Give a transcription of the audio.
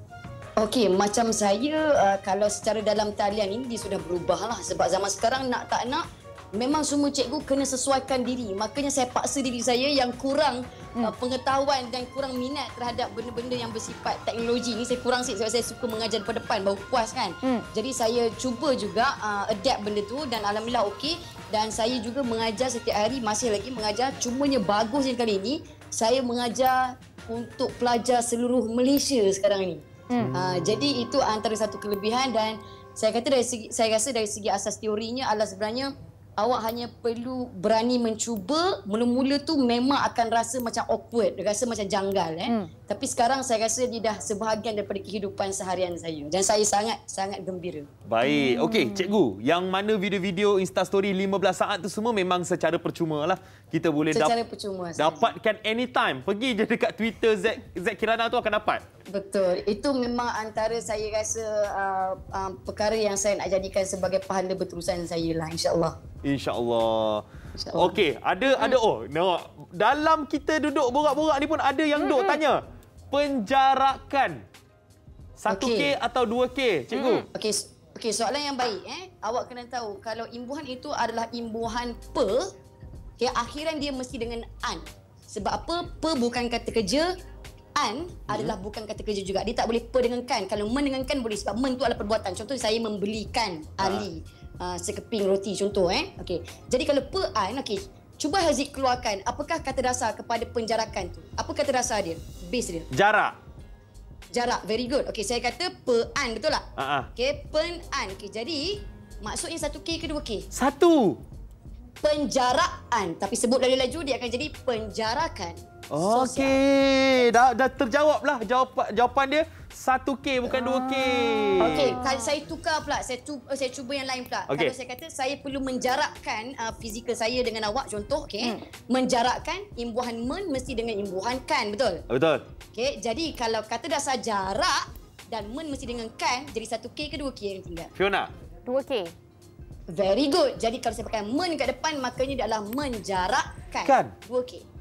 Okey, macam saya uh, kalau secara dalam talian ini dia sudah berubah lah sebab zaman sekarang nak tak nak memang semua cikgu kena sesuaikan diri. Makanya saya paksa diri saya yang kurang hmm. uh, pengetahuan dan kurang minat terhadap benda-benda yang bersifat teknologi ni saya kurang sikit sebab saya suka mengajar depan depan baru puas kan. Hmm. Jadi saya cuba juga uh, adapt benda tu dan alhamdulillah okey dan saya juga mengajar setiap hari masih lagi mengajar cumanya bagusnya kali ini saya mengajar untuk pelajar seluruh Malaysia sekarang ni. Hmm. Uh, jadi itu antara satu kelebihan dan saya kata dari segi saya rasa dari segi asas teorinya adalah sebenarnya awak hanya perlu berani mencuba mula-mula tu memang akan rasa macam awkward rasa macam janggal eh Hmm. tapi sekarang saya rasa dia dah sebahagian daripada kehidupan seharian saya dan saya sangat sangat gembira Baik. Okey, cikgu, yang mana video-video Insta story 15 saat tu semua memang secara percuma lah. Kita boleh dap- secara percuma saja. dapatkan anytime. Pergi je dekat Twitter Zack Zack Kirana tu akan dapat. Betul. Itu memang antara saya rasa uh, uh, perkara yang saya nak jadikan sebagai pahala berterusan saya lah insya-Allah. InsyaAllah. InsyaAllah. Okey, ada ada oh, no, dalam kita duduk borak-borak ni pun ada yang duk tanya. penjarakan. 1K Okey. atau 2K, cikgu? Okey, s- okey soalan yang baik eh. Awak kena tahu kalau imbuhan itu adalah imbuhan per, okey akhiran dia mesti dengan an. Sebab apa? Per bukan kata kerja, an adalah bukan kata kerja juga. Dia tak boleh per dengan kan. Kalau men dengan kan boleh sebab men tu adalah perbuatan. Contoh saya membelikan Ali uh, sekeping roti contoh eh. Okey. Jadi kalau per an okey Cuba Haziq keluarkan apakah kata dasar kepada penjarakan tu? Apa kata dasar dia? Base dia. Jarak. Jarak. Very good. Okey, saya kata per an betul tak? Ha ah. Okey, pen an. Okey, jadi maksudnya 1K ke 2K? Satu. Penjaraan. Tapi sebut dari laju dia akan jadi penjarakan. Okey, dah dah terjawab lah jawapan jawapan dia 1K bukan 2K. Okey, kalau saya tukar pula, saya tu, saya cuba yang lain pula. Okey. Kalau saya kata saya perlu menjarakkan uh, fizikal saya dengan awak contoh, okey. Hmm. Menjarakkan imbuhan men mesti dengan imbuhan kan, betul? Betul. Okey, jadi kalau kata dasar jarak dan men mesti dengan kan, jadi 1K ke 2K yang tinggal? Fiona. 2K. Very good. Jadi kalau saya pakai men kat depan, makanya dia adalah menjarakkan. Kan. 2K.